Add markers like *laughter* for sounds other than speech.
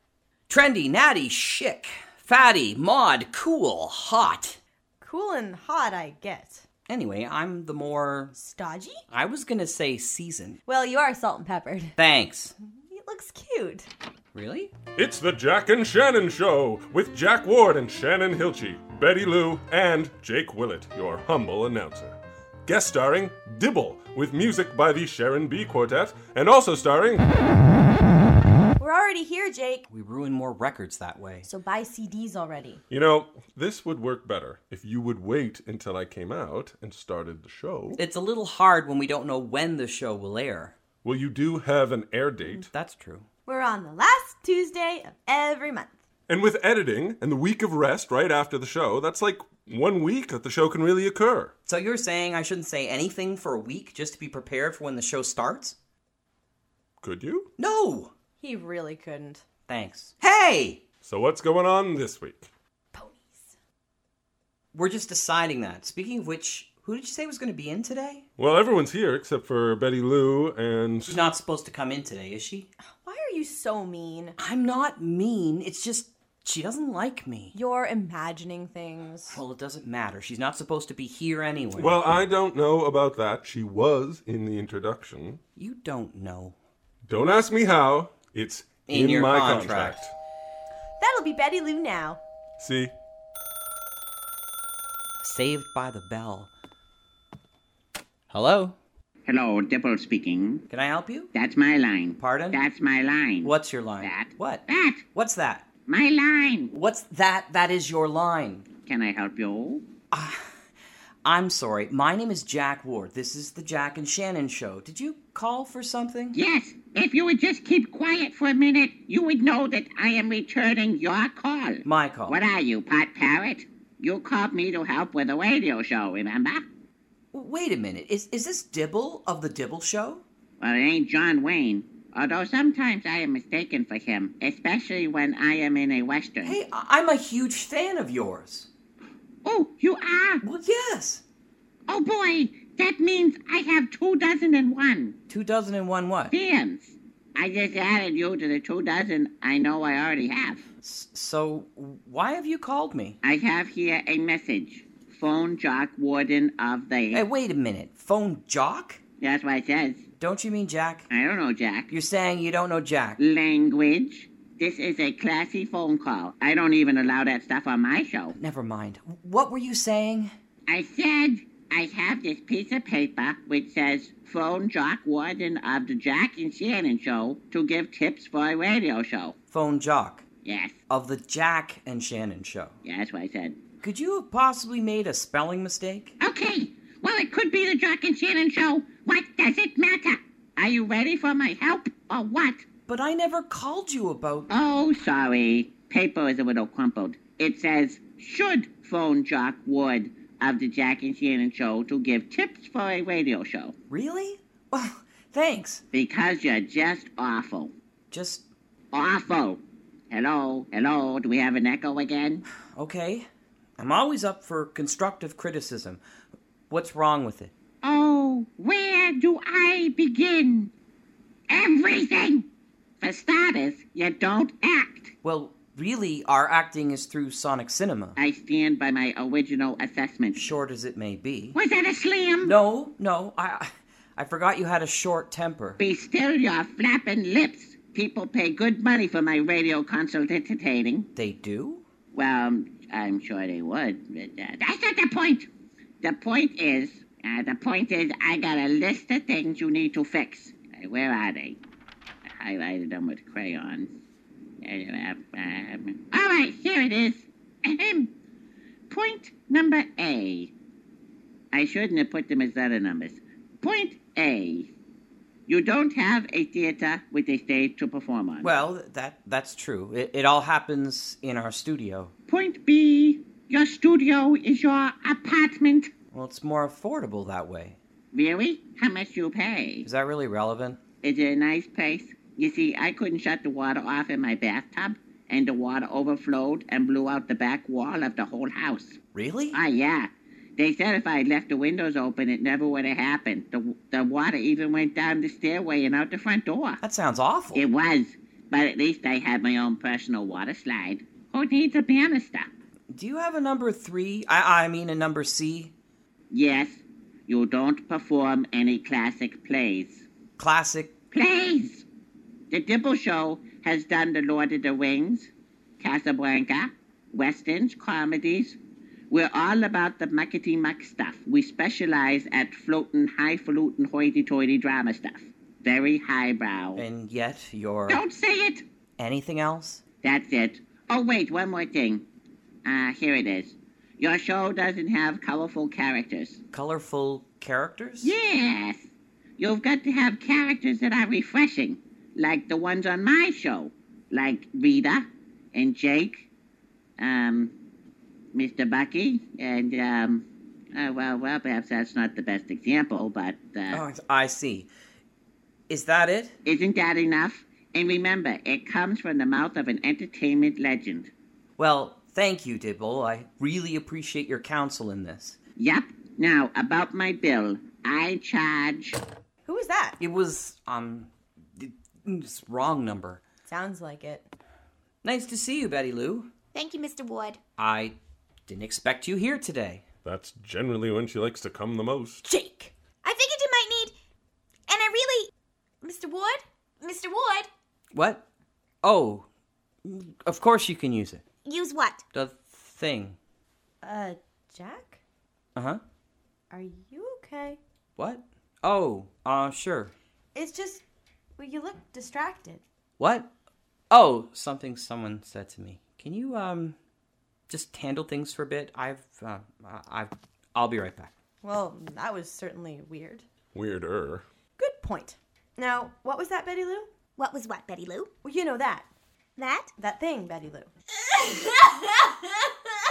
Trendy, natty, chic, Fatty, mod, cool, hot. Cool and hot, I get. Anyway, I'm the more. Stodgy? I was gonna say seasoned. Well, you are salt and peppered. *laughs* Thanks. It looks cute. Really? It's the Jack and Shannon Show with Jack Ward and Shannon Hilchey, Betty Lou, and Jake Willett, your humble announcer. Guest starring Dibble with music by the Sharon B Quartet, and also starring. We're already here, Jake. We ruin more records that way. So buy CDs already. You know, this would work better if you would wait until I came out and started the show. It's a little hard when we don't know when the show will air. Well, you do have an air date. That's true. We're on the last Tuesday of every month. And with editing and the week of rest right after the show, that's like one week that the show can really occur. So you're saying I shouldn't say anything for a week just to be prepared for when the show starts? Could you? No! He really couldn't. Thanks. Hey! So, what's going on this week? We're just deciding that. Speaking of which, who did you say was going to be in today? Well, everyone's here except for Betty Lou and. She's not supposed to come in today, is she? Why are you so mean? I'm not mean. It's just she doesn't like me. You're imagining things. Well, it doesn't matter. She's not supposed to be here anyway. Well, I don't know about that. She was in the introduction. you don't know. Don't ask me how. It's In in, your my contract. contract. That'll be Betty Lou now. See? Saved by the bell. Hello? Hello, Dipple speaking. Can I help you? That's my line. Pardon? That's my line. What's your line? That. What? That. What's that? My line. What's that? That is your line. Can I help you? I'm sorry. My name is Jack Ward. This is the Jack and Shannon show. Did you call for something? Yes. If you would just keep quiet for a minute, you would know that I am returning your call. My call. What are you, pot parrot? You called me to help with the radio show, remember? Wait a minute. Is is this Dibble of the Dibble show? Well, it ain't John Wayne. Although sometimes I am mistaken for him, especially when I am in a western. Hey, I- I'm a huge fan of yours. Oh, you are? Well, yes. Oh boy, that means I have two dozen and one. Two dozen and one what? fans. I just added you to the two dozen I know I already have. S- so why have you called me? I have here a message. Phone Jock Warden of the. Hey, wait a minute. Phone Jock? That's what it says. Don't you mean Jack? I don't know, Jack. You're saying you don't know Jack. Language. This is a classy phone call. I don't even allow that stuff on my show. Never mind. What were you saying? I said I have this piece of paper which says Phone Jock Warden of the Jack and Shannon Show to give tips for a radio show. Phone Jock Yes, of the Jack and Shannon show. yeah, that's what I said. Could you have possibly made a spelling mistake? Okay, well, it could be the Jock and Shannon show. What does it matter? Are you ready for my help or what? But I never called you about. Oh, sorry. Paper is a little crumpled. It says, should phone Jock Ward of the Jack and Shannon show to give tips for a radio show. Really? *laughs* Well, thanks. Because you're just awful. Just Awful. Hello, hello, do we have an echo again? okay. I'm always up for constructive criticism. What's wrong with it? Oh, where do I begin? Everything! For starters, you don't act. Well, really, our acting is through Sonic Cinema, I stand by my original assessment. short as it may be. Was that a slam? No, no, I, I forgot you had a short temper. Be still your flapping lips. People pay good money for my radio consultating. They do? Well, I'm- I'm sure they would, but uh, that's not the point. The point is, uh, the point is, I got a list of things you need to fix. Uh, where are they? I highlighted them with crayons. uh, um, All right, here it is. Ahem. Point number A. I shouldn't have put them as letter numbers. Point A. You don't have a theater with a stage to perform on. Well, that that's true. It, it all happens in our studio. Point B, your studio is your apartment. Well, it's more affordable that way. Really? How much you pay? Is that really relevant? Is it a nice place? You see, I couldn't shut the water off in my bathtub, and the water overflowed and blew out the back wall of the whole house. Really? Ah, yeah. They said if I had left the windows open, it never would have happened. The, the water even went down the stairway and out the front door. That sounds awful. It was, but at least I had my own personal water slide. Who needs a banister? Do you have a number three? I, I mean, a number C? Yes, you don't perform any classic plays. Classic? Plays! The Dibble Show has done The Lord of the Rings, Casablanca, West End comedies. We're all about the muckety muck stuff. We specialize at floating, highfalutin, hoity toity drama stuff. Very highbrow. And yet you're. Don't say it! Anything else? That's it. Oh, wait, one more thing. Ah, here it is. Your show doesn't have colorful characters. Colorful characters? Yes! You've got to have characters that are refreshing, like the ones on my show, like Rita and Jake, um, Mr. Bucky, and, um, uh, well, well, perhaps that's not the best example, but. Uh, Oh, I see. Is that it? Isn't that enough? And remember, it comes from the mouth of an entertainment legend. Well, thank you, Dibble. I really appreciate your counsel in this. Yep. Now, about my bill, I charge. Who was that? It was, um, th- it's wrong number. Sounds like it. Nice to see you, Betty Lou. Thank you, Mr. Wood. I didn't expect you here today. That's generally when she likes to come the most. Jake! I figured you might need. And I really. Mr. Wood? Mr. Wood? What? Oh, of course you can use it. Use what? The thing. Uh, Jack? Uh huh. Are you okay? What? Oh, uh, sure. It's just. Well, you look distracted. What? Oh, something someone said to me. Can you, um, just handle things for a bit? I've, uh, I- I've, I'll be right back. Well, that was certainly weird. Weirder. Good point. Now, what was that, Betty Lou? What was what, Betty Lou? Well, you know that. That? That thing, Betty Lou.